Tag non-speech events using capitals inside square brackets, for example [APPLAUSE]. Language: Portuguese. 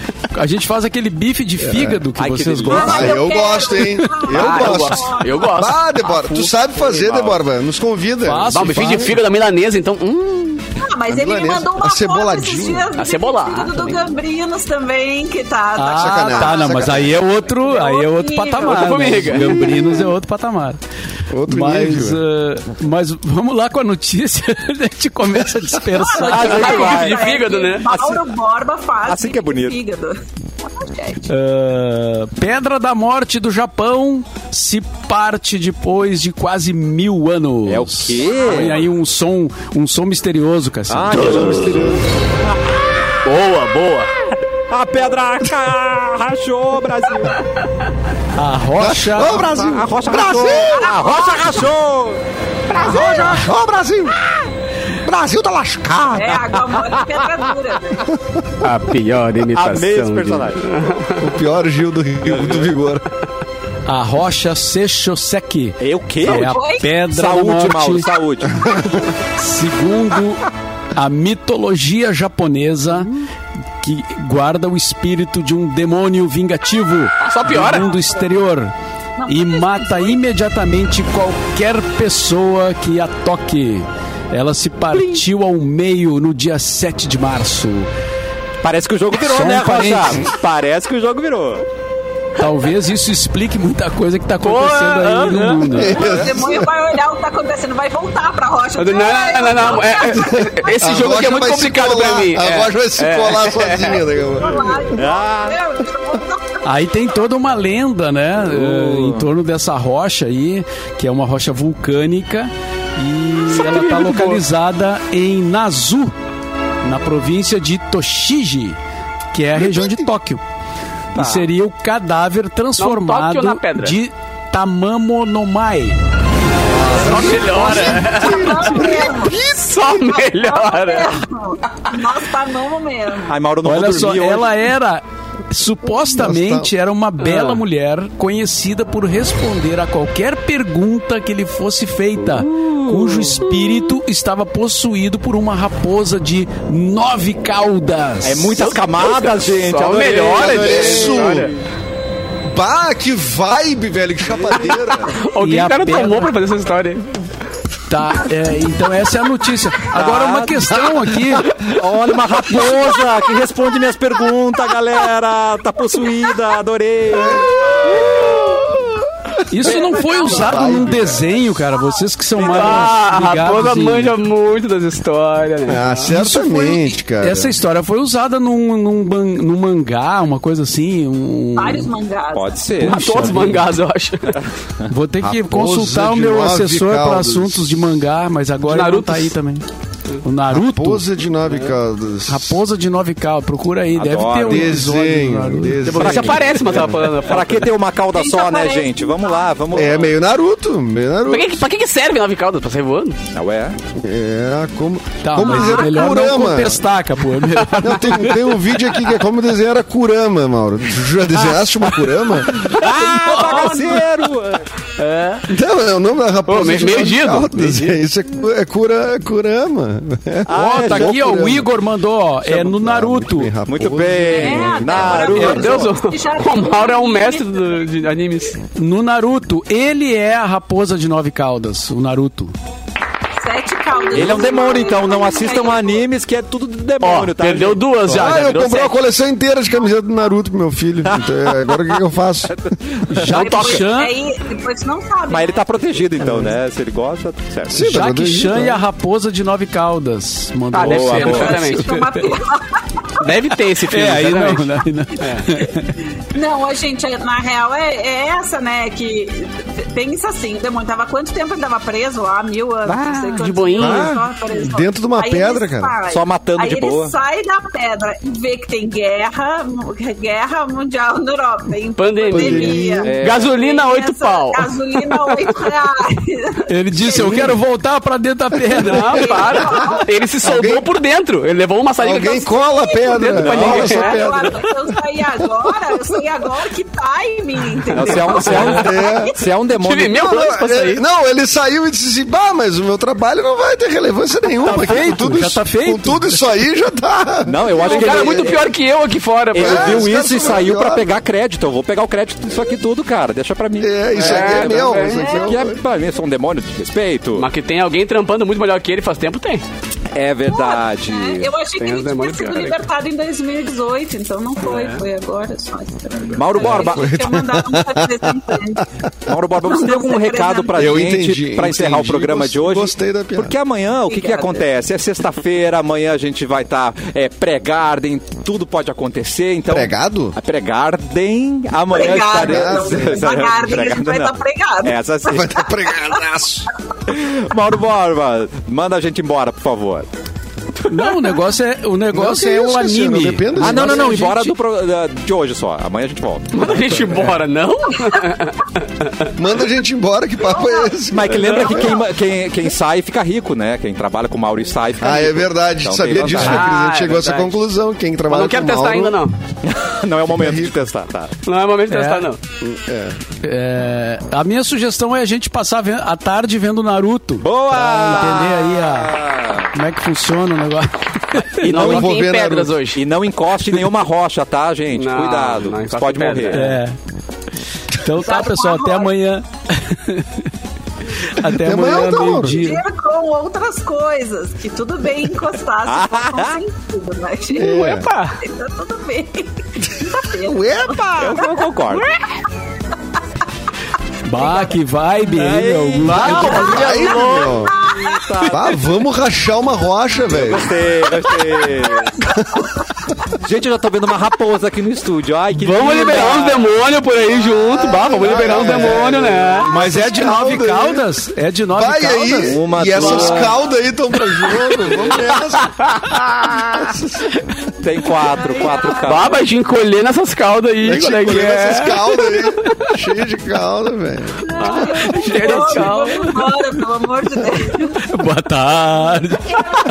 A gente faz aquele bife de fígado que Ai, que vocês delícia. gostam. Ah, eu quero. um gosto, hein? Eu Ah, eu gosto. gosto. Eu gosto. Ah, Débora, tu sabe fazer, Débora, nos convida. Faço. Dá um bifinho de fígado da milanesa, então. Hum, Ah, mas ele me Milanesa. mandou uma A foto esses ceboladinha. dias. A cebolada do vestido Do também. Gambrinos também, que tá... tá Ah, sacanagem, tá, não, mas aí é outro, aí é outro horrível. patamar. Outra né? formiga. Gambrinos é outro patamar. Outro mas, nível. ah, mas vamos lá com a notícia, [LAUGHS] a gente começa a dispersar. Ah, Ah, vai, vai. vai. De fígado, né? Mauro Borba faz. assim que é bonito. de Fígado. Ah, gente. Ah, Pedra da Morte do Japão se parte depois de quase mil anos. É o quê? Põe aí um som, um som misterioso, Cassio. Ah, que misterioso. boa, boa. A pedra ca- rachou, Brasil. A rocha. Ô, Brasil! A rocha Brasil! rachou. A rocha rachou. Brasil! Ô, Brasil! Brasil tá lascado! É água mole e pedra dura. né? A pior imitação. Amei esse de- personagem. O pior Gil do Rio do Vigor. A rocha Sechoseki. Eu o quê? É a Oi? pedra da Saúde, morte, Mauro, saúde. segundo a mitologia japonesa, que guarda o espírito de um demônio vingativo só piora. do mundo exterior e mata imediatamente qualquer pessoa que a toque. Ela se partiu ao meio no dia 7 de março. Parece que o jogo virou, Só um né, Rocha? parênteses. Parece que o jogo virou. Talvez isso explique muita coisa que está acontecendo aí ah, ah. no mundo. O demônio vai olhar o que tá acontecendo, vai voltar pra rocha. Não, não, não. é- é- Ah, esse A jogo rocha aqui é muito vai se complicado pra colar, mim. A É. rocha vai se colar sozinha, né, Vai cara? lá, então, Ah. meu, Aí tem toda uma lenda, né? eh, em torno dessa rocha aí, que é uma rocha vulcânica. E ela é está localizada em Nazu, na província de Toshiji, que é a região de Tóquio. Tá. E seria o cadáver transformado na pedra. de Tamamonomai. Só melhora. Nós mesmo, Só [LAUGHS] melhora. mesmo. Nós tá no momento. Ai, Mauro, não Olha vou só, dormir hoje. ela era supostamente era uma bela mulher conhecida por responder a qualquer pergunta que lhe fosse feita, cujo espírito estava possuído por uma raposa de nove caudas. É muitas camadas, gente. Só adorei, é melhora adorei. isso. Olha. Bah, que vibe, velho, que chapadeira. Alguém E a cara tomou pedra- pra fazer essa história. Tá, é, então essa é a notícia. Agora uma questão aqui. Olha uma raposa que responde minhas perguntas, galera. Tá possuída, adorei. Isso não foi usado num desenho, cara. Vocês que são mais Ah, a ligados raposa em- manja muito das histórias, né? É, Ah, Isso foi- certamente, cara. Essa é história foi usada num, num, man- num mangá, uma coisa assim. um- Vários mangás. Pode ser. A Tá todos os mangás, eu acho. Vou ter que Raposa consultar o de meu nove assessor para caudas. assuntos de mangá, mas agora De ele não Naruto. tá aí também. O Naruto? Raposa, Raposa de nove É. caudas. de nove caudas, procura aí, deve Adoro. ter um episódio do Desenho, Naruto. desenho. Pra que aparece uma falando. Pra que ter uma cauda Quem só, né, aparece? gente? Vamos lá, vamos lá. É meio Naruto, meio Pra Naruto. que, pra que que serve nove caudas? Pra sair voando? Não é? É, como, Tá, como mas desenhar melhor não Kurama. contestar, Capu. [LAUGHS] é melhor. Não, tem, tem um vídeo aqui que é como desenhar a Kurama, Mauro. Tu Ah. já desenhaste uma Kurama? Ah, bagaceiro! Não, é o nome da raposa. Ô, me- de nove medido, caudas. É, Isso é, cu- é cura, Kurama. Ah, Ó, é, tá aqui, ó, o Kurama. Igor mandou, ó, é no Naruto. Muito raposa. Ah, bem. É, Meu Naruto. Deus, o, o Mauro é um mestre do- de animes. No Naruto, ele é a raposa de nove caudas, o Naruto. Sete caudas. Ele é um demônio, então. Não assistam animes que é tudo de Ó, demônio, tá? perdeu duas já. Ah, já eu virou comprei uma sete. coleção inteira de camiseta do Naruto pro meu filho. Então, é, agora o que, que [LAUGHS] eu faço? Já Depois- Chan, Aí, depois não sabe. Mas ele né? tá protegido, então, né? Se ele gosta, tudo certo. Sim, tá Jack protegido, Chan né? e a raposa de nove caudas. Mandou. Ah, deve Boa, ser, boa. [LAUGHS] certamente. Uma piada. Deve ter esse filme, É, aí certamente. não, né? Aí não. Não, a gente, na real, é, é essa, né? Que pensa assim, o demônio tava quanto tempo ele tava preso lá? Mil anos, não sei quantos Ah, de boinha. anos, só preso. Ah, dentro de uma ele pedra, cara. sai. Só matando Aí de ele boa. sai da pedra e vê que tem guerra, mu- guerra mundial na Europa, tem Pandemia. pandemia. É. Gasolina, Tem oito essa- pau. Gasolina, [LAUGHS] oito reais. Ele disse, eu quero voltar pra dentro da pedra. Não, para. Ele se soldou Alguém- por dentro. Ele levou uma saliva é Alguém cola a pedra. pra ninguém. Cola essa É, eu, pedra. eu saí agora, eu saí agora, que timing, entendeu? Não, se, é um, se, é um, se é um Tive demônio. meu lance pra Ele- sair. não, ele saiu e disse assim, bah, mas o meu trabalho não vai ter relevância nenhuma. aqui, com feito, já isso, tá feito." Com tudo isso aí, já tá. Não, eu acho O que cara é ele, muito pior que eu aqui fora. pô. ele É, viu os caras isso e são saiu pra maravilhosos. pegar crédito. Eu vou pegar o crédito disso aqui tudo, cara. Deixa pra mim. É, isso aqui é meu, também. isso aqui Isso é aqui é meu. pra mim. Eu sou um demônio de respeito. Mas que tem alguém trampando muito melhor que ele faz tempo, tem. É verdade. É, Eu achei Tem que os ele tinha demônios sido piores. libertado em 2018, então não foi, foi agora só. É. Mauro Borba, Eu mandava um representante. Mauro Borba, você tem algum Não, recado pra eu gente entendi, pra encerrar o entendi, programa de gos- hoje? gostei da piada. Porque amanhã, o que que Obrigada. acontece? É sexta-feira, amanhã a gente vai estar é, pré-garden, tudo pode acontecer, então... Pregado? A pré-garden, amanhã Pregado, [LAUGHS] estaremos... não, pré-garden, a gente vai não. É, tá pregado. Essa sim. [LAUGHS] Vai estar pregadaço. Mauro Borba, manda a gente embora, por favor. Não, o negócio é o, negócio Não, que é isso, o Cassiano, anime. depende O Ah, não, não, negócio não. é a Embora gente- do pro- da- de hoje só. Amanhã a gente volta. Manda a gente É. embora, não? Manda a gente embora, que papo é esse? Mas que lembra que quem, quem, quem sai fica rico, né? Quem trabalha com o Mauro e sai fica Ah, rico. é verdade. Então Sabia tem disso, vantagem. meu querido. Ah, A é gente chegou a essa verdade. conclusão. Quem Mas trabalha não quero com testar Mauro- ainda, não. Não é o momento de testar, tá? Não é momento de É. testar, não. É, a minha sugestão é a gente passar ve- a tarde vendo Naruto. Boa! Pra entender aí a- como é que funciona [LAUGHS] o negócio. E não, eu vou tem ver né, pedras Naruto. hoje. E não encoste em nenhuma rocha, tá, gente? Não, Cuidado. não Você encosta pode em pedra. morrer. É. Então tá, pessoal, até [LAUGHS] amanhã. até amanhã, amanhã, então, meio-dia. Dia com outras coisas, que tudo bem encostar se for [LAUGHS] com sentido, mas É. Epa! tá tudo bem. Tá Epa! Eu, eu [LAUGHS] concordo. Bah, que vibe, hein, meu? Vai, meu. Ah, vamos rachar uma rocha, velho. Gostei, gostei. gente, eu já tô vendo uma raposa aqui no estúdio. Ai, que Vamos linda. liberar uns demônios por aí junto. bah, vamos liberar um uns é. demônios, né? Mas é de nove Caldas, né? caldas? É de nove Vai caldas? aí. Uma, e é essas duas. caldas aí estão pra jogo. Vamos nessa. Tem quatro, quatro caras. Baba de encolher nessas caldas aí, Tem colega. que colher É. essas caldas aí. Cheio de calda, velho. Tchau. Vamos embora, pelo amor de Deus. Boa tarde.